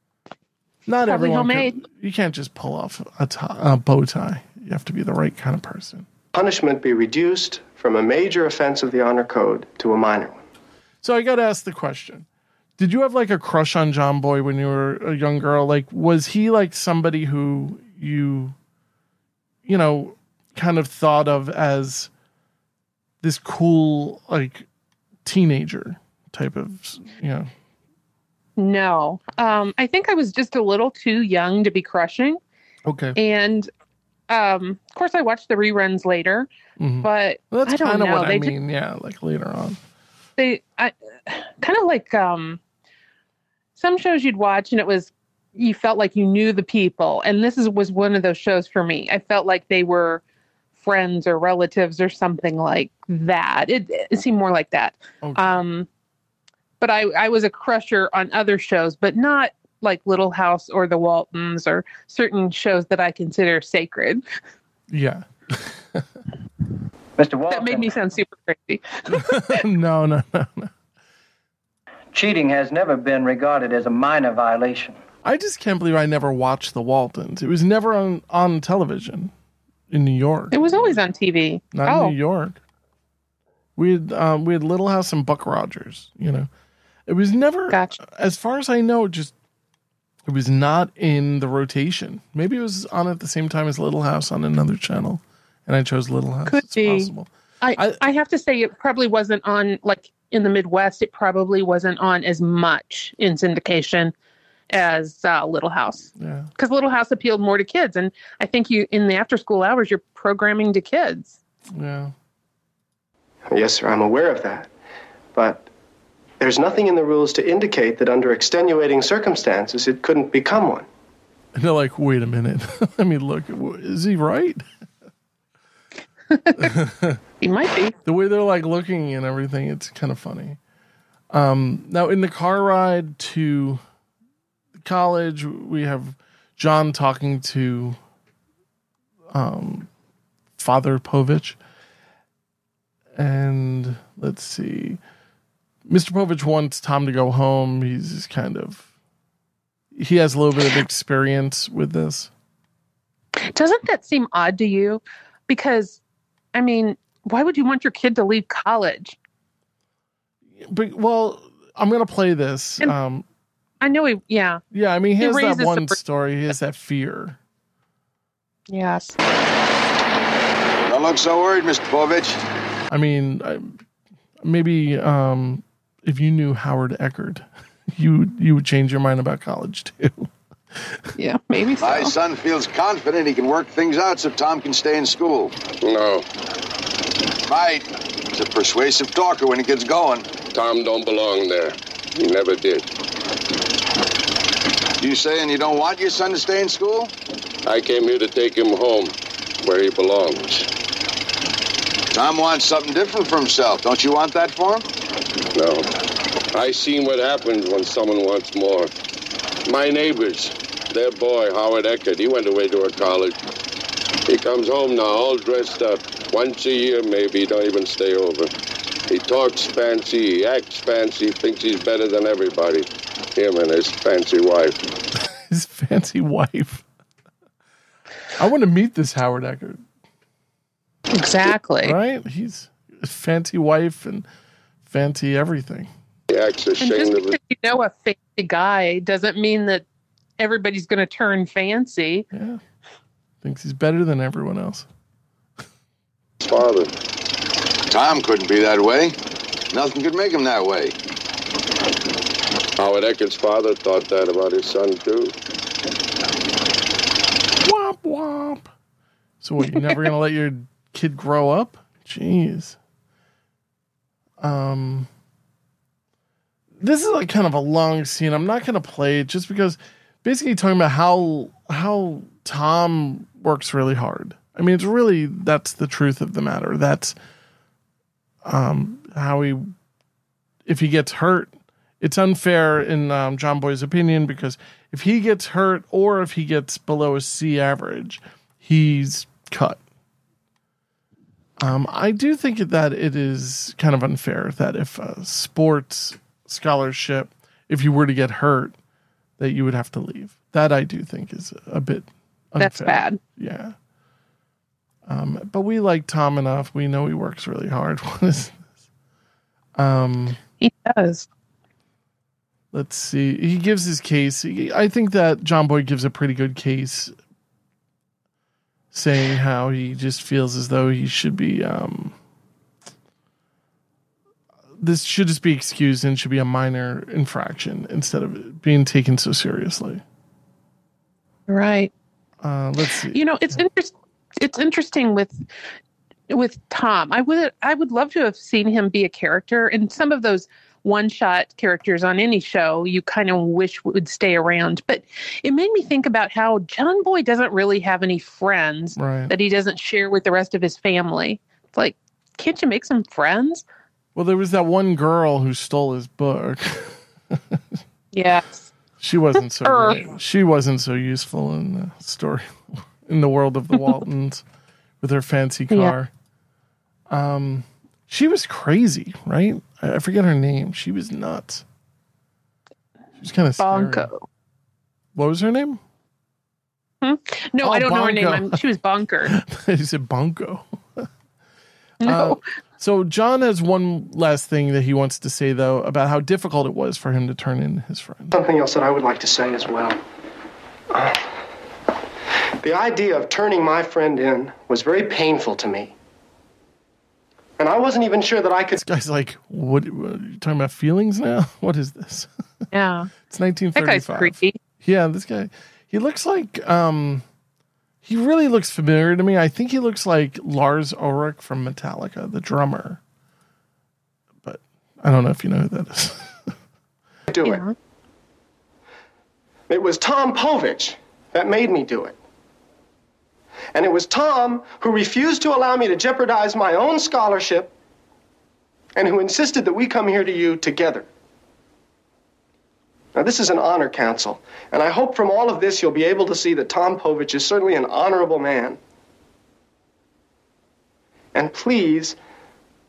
Not Probably everyone. could- homemade. you can't just pull off a, tie, a bow tie. You have to be the right kind of person. punishment be reduced from a major offense of the honor code to a minor one. So I got to ask the question. Did you have like a crush on John Boy when you were a young girl? Like was he like somebody who you you know kind of thought of as this cool like teenager type of, s- you know. No. Um, I think I was just a little too young to be crushing. Okay. And um, of course, I watched the reruns later, Mhm. but Well, that's I don't kind of know. what they I did- mean, yeah, like later on. they I kind of like um some shows you'd watch and it was you felt like you knew the people and this is was one of those shows for me. I felt like they were friends or relatives or something like that. It, it seemed more like that. Um but I I was a crusher on other shows but not like Little House or The Waltons or certain shows that I consider sacred. Yeah. Mr. Walton. That made me sound super crazy. no, no, no, no. Cheating has never been regarded as a minor violation. I just can't believe I never watched The Waltons. It was never on on television in New York. It was always on TV. not oh, in New York. We had um, we had Little House and Buck Rogers. You know, it was never as far as I know. Just it was not in the rotation. Maybe it was on at the same time as Little House on another channel, and I chose Little House. Could it's be. possible. I, I have to say it probably wasn't on like in the Midwest. It probably wasn't on as much in syndication as uh, Little House Yeah. because Little House appealed more to kids, and I think you in the after school hours you're programming to kids. Yeah. Yes, sir, I'm aware of that. But there's nothing in the rules to indicate that under extenuating circumstances it couldn't become one. And they're like, wait a minute. Let me look. Is he right? he might be. The way they're like looking and everything, it's kind of funny. Um, now, in the car ride to college, we have John talking to um, Father Povich. And let's see. Mr. Povich wants Tom to go home. He's kind of, he has a little bit of experience with this. Doesn't that seem odd to you? Because, I mean, why would you want your kid to leave college? But, well, I'm going to play this. Um, I know he, yeah. yeah, I mean, he It has that raises the one br- story. He has that fear. Yes. Don't look so worried, Mr. Povich. I mean, I, maybe um, if you knew Howard Eckerd, you you would change your mind about college too. Yeah, maybe so. My son feels confident he can work things out so Tom can stay in school. No. Right. He's a persuasive talker when he gets going. Tom don't belong there. He never did. You saying you don't want your son to stay in school? I came here to take him home, where he belongs. Tom wants something different for himself. Don't you want that for him? No. I seen what happens when someone wants more. My neighbors, their boy, Howard Eckert, he went away to a college. He comes home now all dressed up. Once a year, maybe, he don't even stay over. He talks fancy, he acts fancy, thinks he's better than everybody. Him and his fancy wife. His fancy wife. I want to meet this Howard Eckerd. Exactly. Right? He's a fancy wife and fancy everything. He acts And just ashamed of because you know a fancy guy doesn't mean that everybody's going to turn fancy. Yeah. Thinks he's better than everyone else. his father. Tom couldn't be that way. Nothing could make him that way. Howard Eckert's father thought that about his son, too. Womp womp. So what, you're never gonna let your kid grow up? Jeez. Um This is like kind of a long scene. I'm not gonna play it just because basically talking about how how Tom works really hard. I mean it's really that's the truth of the matter. That's um how he if he gets hurt, it's unfair in um, John Boy's opinion because if he gets hurt or if he gets below a C average, he's cut. Um, I do think that it is kind of unfair that if a sports scholarship, if you were to get hurt, that you would have to leave. That I do think is a bit unfair. That's bad. Yeah. Um, but we like Tom enough. We know he works really hard. What is this? Um, he does. Let's see. He gives his case. He- I think that John Boy gives a pretty good case, saying how he just feels as though he should be. Um, this should just be excused and should be a minor infraction instead of it being taken so seriously. Right. Uh, let's see. You know, it's interesting. It's interesting with with Tom. I would I would love to have seen him be a character in some of those one shot characters on any show. You kind of wish would stay around, but it made me think about how John Boy doesn't really have any friends Right. that he doesn't share with the rest of his family. It's like, can't you make some friends? Well, there was that one girl who stole his book. Yes. She wasn't so Her. great. she wasn't so useful in the story in the world of the Waltons with her fancy Yeah. car. Um she was crazy, right? I, I forget her name. She was nuts. She was kind of Bonko. What was her name? Hmm? No, Oh, I don't know her name. Bongo. I'm, she was Bonker. you said Bonko. No. Uh, so John has one last thing that he wants to say though about how difficult it was for him to turn in his friend. Something else that I would like to say as well. Uh, the idea of turning my friend in was very painful to me. And I wasn't even sure that I could. This guy's like, what, what are you talking about feelings now? What is this? yeah. It's 1935. That guy's creepy. Yeah, this guy. He looks like um he really looks familiar to me. I think he looks like Lars Ulrich from Metallica, the drummer. But I don't know if you know who that is. do it. It was Tom Povich that made me do it. And it was Tom who refused to allow me to jeopardize my own scholarship and who insisted that we come here to you together. Now, this is an honor council, and I hope from all of this you'll be able to see that Tom Povich is certainly an honorable man. And please,